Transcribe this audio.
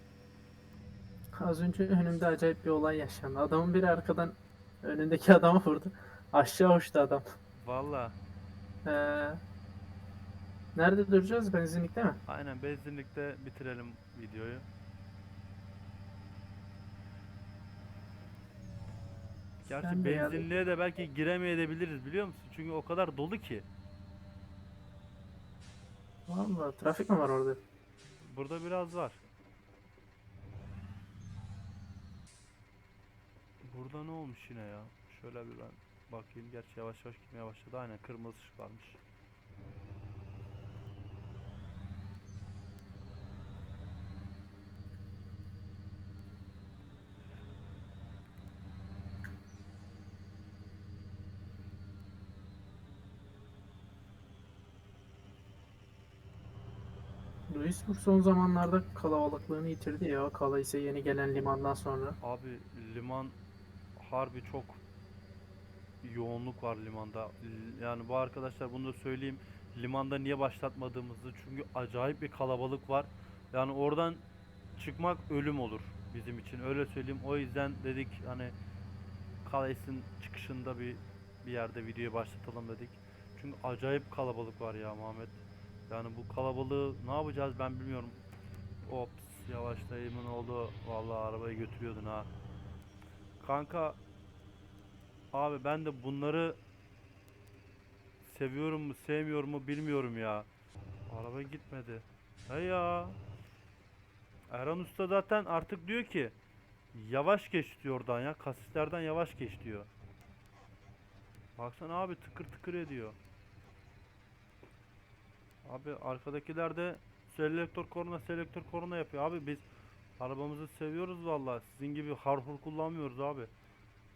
Az önce önümde acayip bir olay yaşandı. Adamın biri arkadan önündeki adamı vurdu. Aşağı uçtu adam. Valla Ee, nerede duracağız? Benzinlikte mi? aynen benzinlikte bitirelim videoyu. Gerçi Ben de yani- benzinliğe de belki giremeyebiliriz biliyor musun? Çünkü o kadar dolu ki. Vallahi trafik mi var orada? Burada biraz var. Burada ne olmuş yine ya? Şöyle bir ben bakayım. Gerçi yavaş yavaş gitmeye başladı. Aynen kırmızı ışık varmış. Duisburg son zamanlarda kalabalıklığını yitirdi ya. Kala ise yeni gelen limandan sonra. Abi liman harbi çok yoğunluk var limanda. Yani bu arkadaşlar bunu da söyleyeyim. Limanda niye başlatmadığımızı çünkü acayip bir kalabalık var. Yani oradan çıkmak ölüm olur bizim için öyle söyleyeyim. O yüzden dedik hani Kales'in çıkışında bir bir yerde videoyu başlatalım dedik. Çünkü acayip kalabalık var ya Muhammed. Yani bu kalabalığı ne yapacağız ben bilmiyorum. Ops yavaşlayımın oldu. Vallahi arabayı götürüyordun ha. Kanka abi ben de bunları seviyorum mu sevmiyorum mu bilmiyorum ya. Araba gitmedi. He ya. Erhan Usta zaten artık diyor ki yavaş geç diyor oradan ya. Kasislerden yavaş geç diyor. Baksana abi tıkır tıkır ediyor. Abi arkadakiler de selektör korna selektör korna yapıyor. Abi biz arabamızı seviyoruz vallahi. Sizin gibi harhur kullanmıyoruz abi.